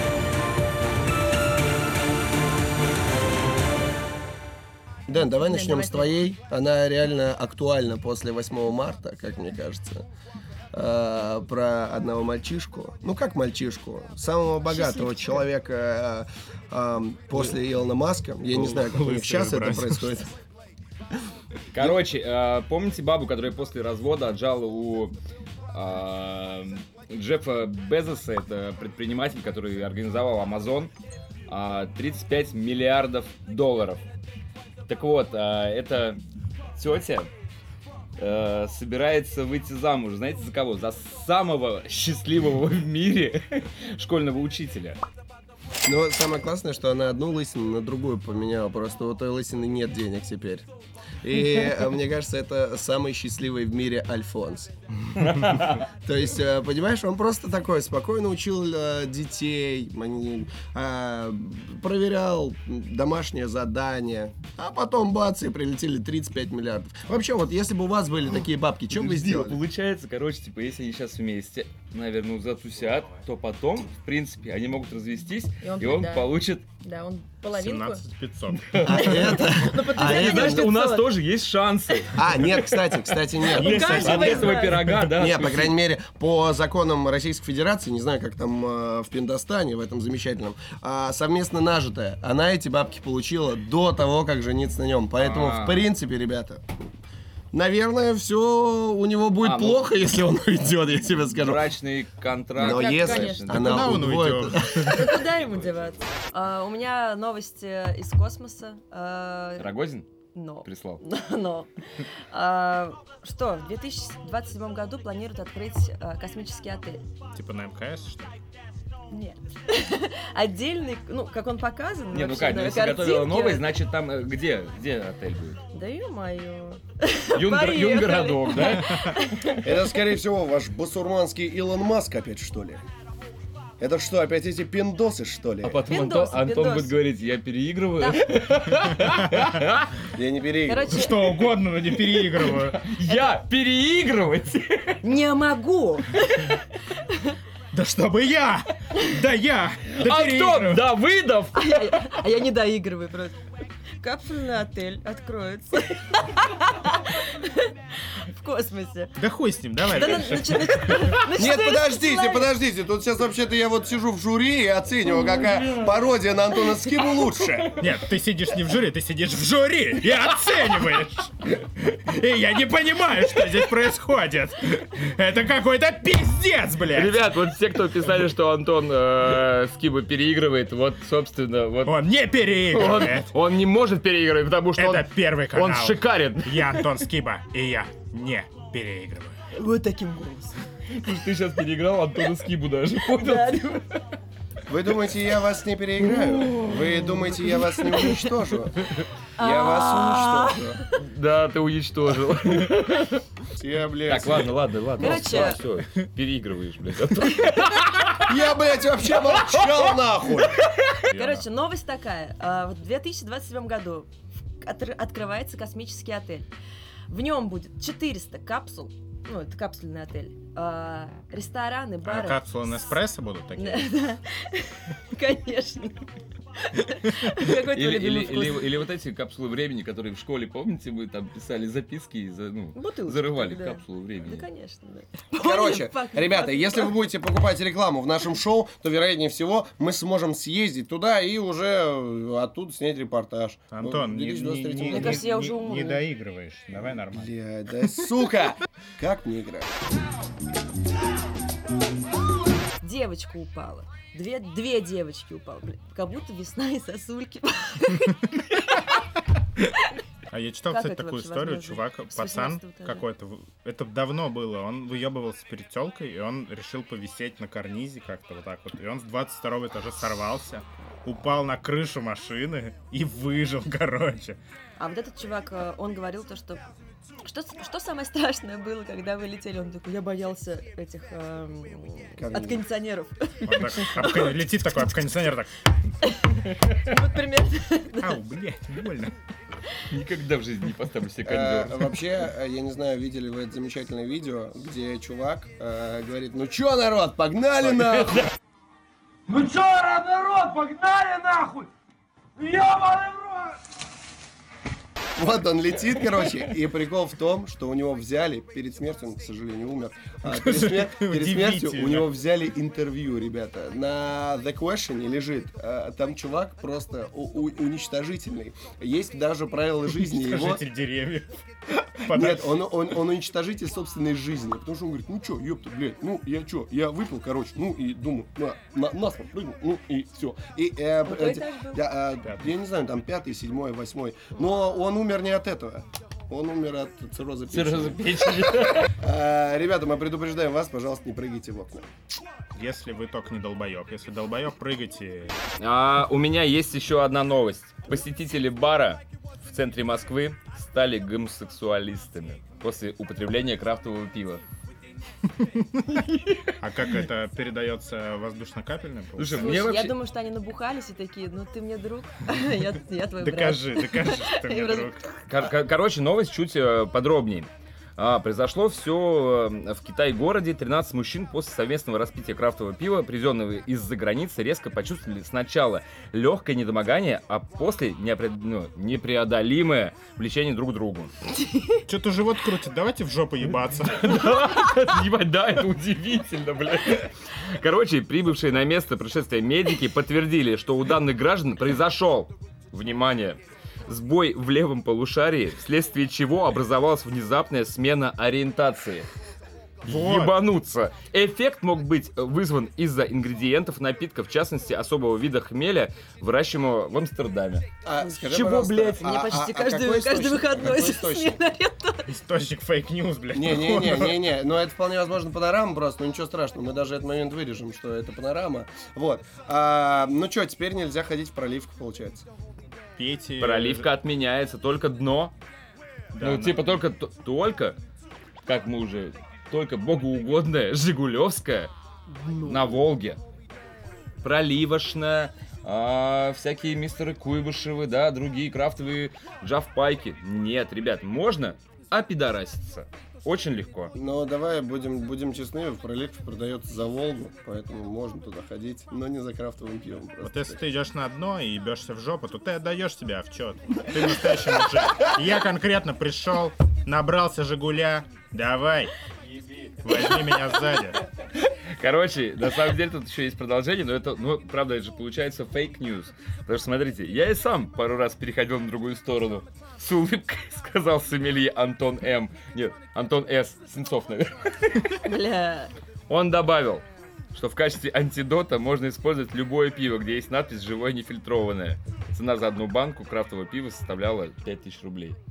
Дэн, давай Дэн, начнем давай с ты. твоей. Она реально актуальна после 8 марта, как мне кажется. А, про одного мальчишку. Ну как мальчишку? Самого богатого Счастливчика. человека а, а, после Илона Маска. Я не знаю, как у них сейчас это происходит. Короче, э, помните бабу, которая после развода отжала у э, Джеффа Безоса, это предприниматель, который организовал Amazon, э, 35 миллиардов долларов. Так вот, э, эта тетя э, собирается выйти замуж. Знаете за кого? За самого счастливого в мире школьного учителя. Но самое классное, что она одну лысину на другую поменяла. Просто у той лысины нет денег теперь. И э, мне кажется, это самый счастливый в мире Альфонс. То есть, э, понимаешь, он просто такой спокойно учил э, детей, проверял домашнее задание, а потом бац, и прилетели 35 миллиардов. Вообще, вот если бы у вас были такие бабки, что бы вы сделали? Получается, короче, типа, если они сейчас вместе, наверное, затусят, то потом, в принципе, они могут развестись, И он- и он да. получит... Да, он половинку. 17 500. А это... Ну, А это, на Знаешь, у нас 500. тоже есть шансы. А, нет, кстати, кстати, нет. У каждого От этого пирога, да. Нет, по крайней мере, по законам Российской Федерации, не знаю, как там э, в Пиндостане, в этом замечательном, а, совместно нажитая, она эти бабки получила до того, как жениться на нем. Поэтому, А. в принципе, ребята, наверное, все у него будет А, ну- плохо, если он уйдет, я тебе скажу. Брачный контракт. Но как, если конечно. она Куда он уйдет? Ну, куда ему деваться? А, У меня новости из космоса. А, Рогозин? Но. прислал. Но. А, Что, в 2027 году планируют открыть а, космический отель? Типа на МКС, что ли? Нет. Отдельный, ну, как он показан. Не, ну Кать, ну если готовила новый, значит там э, где? Где отель будет? Да ё-моё. Поехали. Юнгородок, да? Это, скорее всего, ваш басурманский Илон Маск опять, что ли? Это что, опять эти пиндосы, что ли? А потом Антон, Пиндосы, Антон пиндосы. будет говорить, я переигрываю. Я не переигрываю. Короче, Что угодно, но не переигрываю. Я переигрывать? не могу. Да чтобы я! Да я! Да Антон переигрываю. Давыдов! А я, а я не доигрываю просто. Капсульный отель откроется. В космосе. Да хуй с ним, давай Нет, 400 подождите, подождите. Тут сейчас вообще-то я вот сижу в жюри и оцениваю, какая пародия на Антона Скибу лучше. Нет, ты сидишь не в жюри, ты сидишь в жюри и оцениваешь. И я не понимаю, что здесь происходит. Это какой-то пиздец, блядь. Ребят, вот те, кто писали, что Антон э, Скиба переигрывает, вот, собственно, вот Он не он, переигрывает. он не может переигрывать, потому что Это он, первый канал. он шикарен. Я Антон Скиба, и я не переигрываю. Вот таким голосом. Ты сейчас переиграл Антона Скибу даже, понял? Да. Вы думаете, я вас не переиграю? Вы думаете, я вас не уничтожу? Я вас уничтожу. Да, ты уничтожил. Я, блядь. Так, ладно, ладно, ладно. Короче. все, переигрываешь, блядь. Антон. Я, блядь, вообще молчал нахуй. Короче, новость такая. А, В 2027 году открывается космический отель. В нем будет 400 капсул. Ну, это капсульный отель. А, Рестораны, А бары. капсулы Неспрессо будут такие? Конечно. Или, или, вот эти капсулы времени, которые в школе, помните, мы там писали записки и за- ну, Бутылочки, зарывали да. капсулу Да, времени. конечно, да. Короче, Понял, факт, ребята, если вы будете покупать рекламу в нашем шоу, то, вероятнее всего, мы сможем съездить туда и уже э, оттуда снять репортаж. Антон, В не, 2023 не- году. Мне кажется, я не- уже не умру. доигрываешь. Давай нормально. Да сука! Как мне играть? Девочка упала. Две, две девочки упало. Блин, Как будто весна и сосульки. А я читал, Как кстати, такую историю. возможно? Чувак, пацан 18 этажа. какой-то. Это давно было. Он выебывался перед телкой, и он решил повисеть на карнизе как-то вот так вот. И он с 22 этажа сорвался, упал на крышу машины и выжил, короче. А вот этот чувак, э, он говорил то, что... Что, что самое страшное было, когда вы летели? Он такой, я боялся этих эм, от кондиционеров. Он так об кон- летит такой об кондиционер так. Вот примерно. Ау, блядь, больно. Никогда в жизни не поставлю себе Э, кондер. Вообще, э, я не знаю, видели вы это замечательное видео, где чувак э, говорит, ну чё, народ, погнали нахуй! Ну чё, народ, погнали нахуй! Ёбаный в рот! Вот он летит, короче, и прикол в том, что у него взяли, перед смертью, он, к сожалению, умер, а перед, смер- перед смертью у него взяли интервью, ребята. На The Question лежит, э, там чувак просто уничтожительный. Есть даже правила жизни его... Деревьев. Нет, он, он, он уничтожитель собственной жизни. Потому что он говорит, ну чё, ёпта, блядь, ну я чё, я выпил, короче, ну и думаю, на, на, прыгнул, ну и все. И, э, э, э, Пятый. я не знаю, там пятый, седьмой, восьмой. Но он умер не от этого. Он умер от цирроза печени. Цирроза печени. А, ребята, мы предупреждаем вас, пожалуйста, не прыгайте в окна. Если вы только не долбоеб. Если долбоеб, прыгайте. А, у меня есть еще одна новость. Посетители бара в центре Москвы стали гомосексуалистами после употребления крафтового пива. А как это передается воздушно-капельным? Слушай, я думаю, что они набухались и такие, ну ты мне друг, я, я твой брат. Докажи, докажи, что ты мне друг. Кор- кор- короче, новость чуть э, подробнее. А, произошло все в Китай-городе. 13 мужчин после совместного распития крафтового пива, привезенного из-за границы, резко почувствовали сначала легкое недомогание, а после неопре- ну, непреодолимое влечение друг к другу. Что-то живот крутит, давайте в жопу ебаться. Ебать, да, это удивительно, блядь. Короче, прибывшие на место происшествия медики подтвердили, что у данных граждан произошел, внимание, сбой в левом полушарии, вследствие чего образовалась внезапная смена ориентации. Вот. ебануться. Эффект мог быть вызван из-за ингредиентов напитка, в частности, особого вида хмеля, выращиваемого в Амстердаме. А, скажи, Чего, блядь? а- Мне а- почти а каждый, какой каждый выходной источник? Источник фейк-ньюс, блядь. Не-не-не-не-не, но это вполне возможно панорама просто, но ничего страшного, мы даже этот момент вырежем, что это панорама. Вот. А, ну что, теперь нельзя ходить в проливку, получается. Пейте... Проливка отменяется, только дно. Да, ну, на- типа, только, только, как мы уже, только богоугодная Жигулевская на Волге. Проливошная, а, всякие мистеры Куйбышевы, да, другие крафтовые джавпайки. Нет, ребят, можно опидораситься. Очень легко. Но давай будем, будем честны, в проливке продается за Волгу, поэтому можно туда ходить, но не за крафтовым пивом. Вот если ты идешь на дно и ебешься в жопу, то ты отдаешь себе в чет. Ты настоящий мужик. Я конкретно пришел, набрался Жигуля. Давай, возьми меня сзади. Короче, на самом деле тут еще есть продолжение, но это, ну, правда, это же получается фейк-ньюс. Потому что, смотрите, я и сам пару раз переходил на другую сторону. С улыбкой сказал сомелье Антон М. Нет, Антон С. Сенцов, наверное. Бля. Он добавил, что в качестве антидота можно использовать любое пиво, где есть надпись «живое нефильтрованное». Цена за одну банку крафтового пива составляла 5000 рублей.